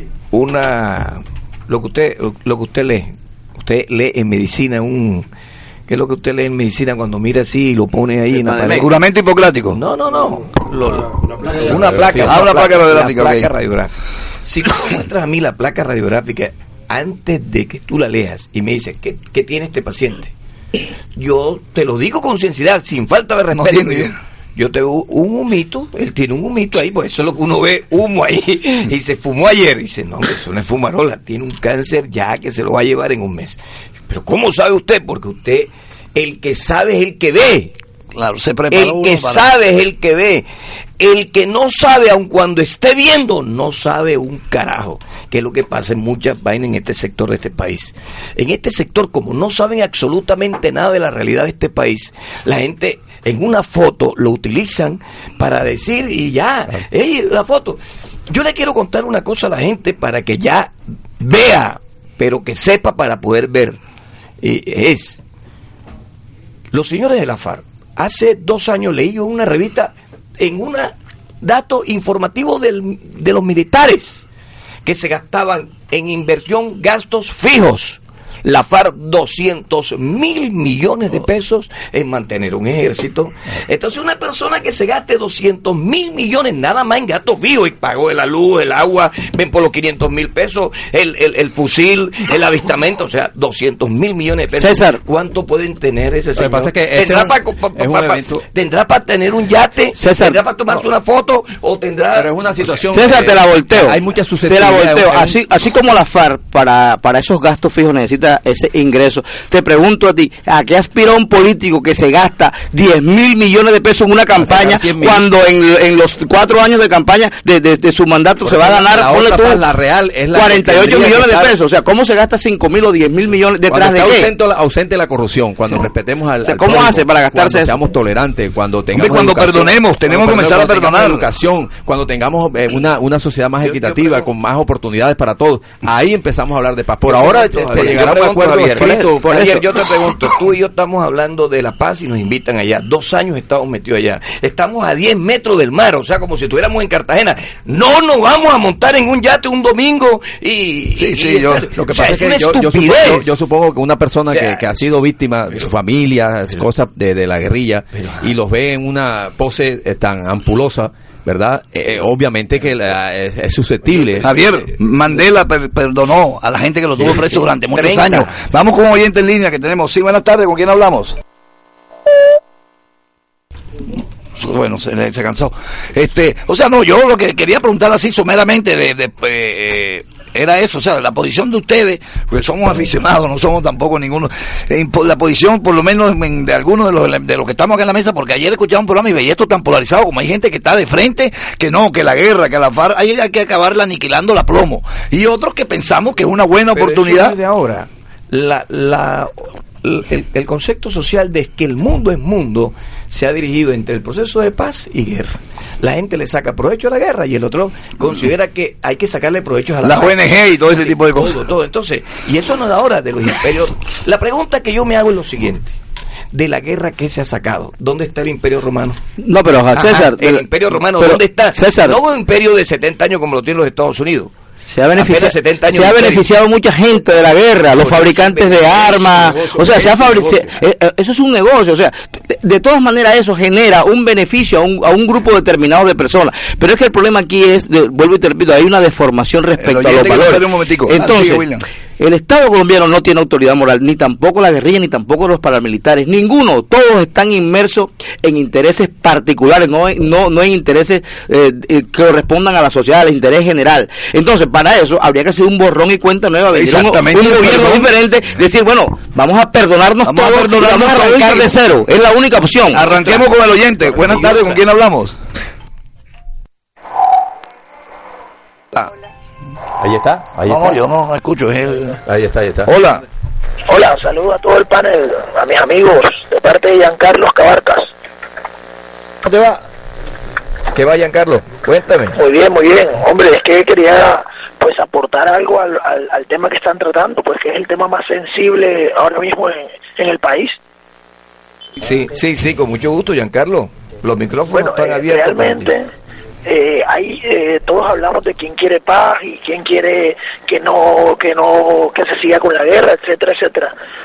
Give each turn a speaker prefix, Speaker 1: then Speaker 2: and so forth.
Speaker 1: una lo que usted lo que usted lee, usted lee en medicina un ¿qué es lo que usted lee en medicina cuando mira así y lo pone ahí en la pared?
Speaker 2: Juramento hipocrático.
Speaker 1: No, no, no. Lo- una placa.
Speaker 2: Ah, una placa radiográfica,
Speaker 1: La placa radiográfica. Si tú me muestras a mí la placa radiográfica antes de que tú la leas y me dices, ¿qué, qué tiene este paciente? Yo te lo digo con sinceridad, sin falta de
Speaker 2: No
Speaker 1: respeto.
Speaker 2: tiene.
Speaker 1: yo, yo te veo un humito, él tiene un humito ahí, pues eso es lo que uno ve, humo ahí, y se fumó ayer. Y dice, no, hombre, eso no es fumarola, tiene un cáncer ya que se lo va a llevar en un mes. Pero ¿cómo sabe usted? Porque usted, el que sabe es el que ve.
Speaker 2: Claro, se preparó
Speaker 1: El que
Speaker 2: para-
Speaker 1: sabe es el que ve. El que no sabe, aun cuando esté viendo, no sabe un carajo. Que es lo que pasa en muchas vainas en este sector de este país. En este sector, como no saben absolutamente nada de la realidad de este país, la gente en una foto lo utilizan para decir y ya, ey, la foto. Yo le quiero contar una cosa a la gente para que ya vea, pero que sepa para poder ver. Y es los señores de la FARC, hace dos años leí yo una revista en un dato informativo del- de los militares que se gastaban en inversión gastos fijos. La FARC 200 mil millones de pesos en mantener un ejército. Entonces una persona que se gaste 200 mil millones nada más en gastos fijos y pagó la luz, el agua, ven por los 500 mil pesos, el, el, el fusil, el avistamento, o sea, 200 mil millones de pesos.
Speaker 3: César.
Speaker 1: ¿Cuánto pueden tener ese
Speaker 4: que
Speaker 1: señor?
Speaker 4: pasa es que este
Speaker 1: ¿Tendrá, para, ¿Tendrá para tener un yate?
Speaker 3: César.
Speaker 1: ¿Tendrá para tomarse una foto? ¿O tendrá...?
Speaker 4: Pero es una situación.
Speaker 3: César,
Speaker 4: eh,
Speaker 3: te la volteo.
Speaker 4: Hay mucha
Speaker 3: Te la volteo. Así, así como la FARC para, para esos gastos fijos necesita ese ingreso. Te pregunto a ti, ¿a qué aspira un político que se gasta 10 mil millones de pesos en una campaña
Speaker 4: 100.000.
Speaker 3: cuando en, en los cuatro años de campaña de, de- de su mandato se va a ganar,
Speaker 4: la otra
Speaker 3: tú,
Speaker 4: la real es la que
Speaker 3: 48
Speaker 4: tendría que
Speaker 3: millones de pesos? O sea, ¿cómo se gasta 5 mil o 10 mil millones detrás
Speaker 4: cuando
Speaker 3: de qué?
Speaker 4: ausente la, ausente la corrupción, cuando respetemos al,
Speaker 3: O sea,
Speaker 4: al
Speaker 3: ¿cómo
Speaker 4: prójimo,
Speaker 3: hace para gastarse
Speaker 4: cuando seamos tolerantes, cuando tengamos
Speaker 2: cuando
Speaker 4: educación,
Speaker 2: perdonemos, tenemos que comenzar a perdonar.
Speaker 4: educación, cuando tengamos eh, una, una sociedad más
Speaker 1: Yo-
Speaker 4: equitativa, con más oportunidades para todos, ahí empezamos a hablar de paz. Por ahora este, llegará a
Speaker 1: yo
Speaker 4: un
Speaker 1: pregunto,
Speaker 4: acuerdo
Speaker 1: Javier,
Speaker 4: escrito.
Speaker 1: por Javier, yo te pregunto, tú y yo estamos hablando de la paz y nos invitan allá. Dos años estamos metidos allá. Estamos a 10 metros del mar, o sea, como si estuviéramos en Cartagena. No nos vamos a montar en un yate un domingo y...
Speaker 2: Sí,
Speaker 1: y-
Speaker 2: sí,
Speaker 1: y
Speaker 2: yo-
Speaker 4: Lo que
Speaker 1: o sea,
Speaker 4: pasa es
Speaker 1: una
Speaker 4: que yo, yo
Speaker 1: estupidez.
Speaker 4: supongo, yo supongo que una persona
Speaker 1: O sea,
Speaker 4: que, que ha sido víctima de su familia, cosas de, de la guerrilla, y los ve en una pose eh, tan ampulosa, ¿verdad? Eh, eh, obviamente que la- es, es susceptible.
Speaker 2: Javier, Mandela per- perdonó a la gente que lo tuvo preso durante muchos
Speaker 1: 30.
Speaker 2: años. Vamos con un oyente en línea que tenemos. Sí, buenas tardes, ¿con quién hablamos? Bueno, se, le- se cansó. Este, o sea, no, yo lo que quería preguntar así someramente de, de, eh, era eso, o sea, la posición de ustedes, porque somos aficionados, no somos tampoco ninguno, po- la posición por lo menos en- de algunos de los, de los que estamos acá en la mesa, porque ayer escuchaba un programa y veía esto tan polarizado, como hay gente que está de frente, que no, que la guerra, que la FARC, hay que acabarla aniquilando la plomo, y otros que pensamos que es una buena
Speaker 1: Pero eso
Speaker 2: oportunidad.
Speaker 1: no es de ahora. La, la, el, el concepto social de que el mundo es mundo se ha dirigido entre el proceso de paz y guerra. La gente le saca provecho a la guerra y el otro considera que hay que sacarle provecho a la paz.
Speaker 2: ONG y todo ese tipo de cosas.
Speaker 1: todo. Entonces, y eso no es ahora de los imperios. La pregunta que yo me hago es lo siguiente. De la guerra que se ha sacado, ¿dónde está el imperio romano?
Speaker 3: No, pero
Speaker 1: Ajá,
Speaker 3: César,
Speaker 1: el imperio romano,
Speaker 3: pero,
Speaker 1: ¿dónde está?
Speaker 3: César,
Speaker 1: No un imperio de 70 años como lo tienen los Estados Unidos.
Speaker 3: Se ha beneficiado,
Speaker 1: apenas 70 años
Speaker 3: se ha
Speaker 1: de imperio.
Speaker 3: beneficiado mucha gente de la guerra, los fabricantes
Speaker 1: es
Speaker 3: de armas, o sea, se ha fabricado,
Speaker 1: negocio.
Speaker 3: eso es un negocio, o sea, de, de todas maneras eso genera un beneficio a un, a un grupo determinado de personas, pero es que el problema aquí es, de- vuelvo y te repito, hay una deformación respecto a los valores.
Speaker 2: un. Ah,
Speaker 3: Entonces. El Estado colombiano no tiene autoridad moral, ni tampoco la guerrilla, ni tampoco los paramilitares, ninguno. Todos están inmersos en intereses particulares, no, en- no, no en intereses eh, eh, que correspondan a la sociedad, al interés general. Entonces, para eso habría que hacer un borrón y cuenta nueva, venir un, gobierno
Speaker 2: perdón.
Speaker 3: diferente, decir, bueno, vamos a perdonarnos
Speaker 2: Vamos a
Speaker 3: todos y
Speaker 2: perdonarnos
Speaker 3: vamos a arrancar de cero. Es la única opción.
Speaker 2: Arranquemos con el oyente. Buenas tardes, ¿con quién hablamos? Ah,
Speaker 4: Ahí está, ahí
Speaker 2: no,
Speaker 4: está.
Speaker 2: no, yo no, no escucho. el-
Speaker 4: Ahí está, ahí está.
Speaker 2: Hola.
Speaker 5: Hola, saludo a todo el panel, a mis amigos, de parte de Giancarlos Cabarcas.
Speaker 1: ¿Cómo te va? ¿Qué va, Giancarlo? Cuéntame.
Speaker 5: Muy bien, muy bien. Hombre, es que quería pues aportar algo al, al, al tema que están tratando, pues que es el tema más sensible ahora mismo en, en el país.
Speaker 1: Sí, sí, sí, con mucho gusto, Giancarlo. Los micrófonos
Speaker 5: Bueno,
Speaker 1: están
Speaker 5: eh,
Speaker 1: abiertos.
Speaker 5: realmente eh, eh, todos hablamos de quién quiere paz y quién quiere que no que no que se siga con la guerra, etcétera, etcétera.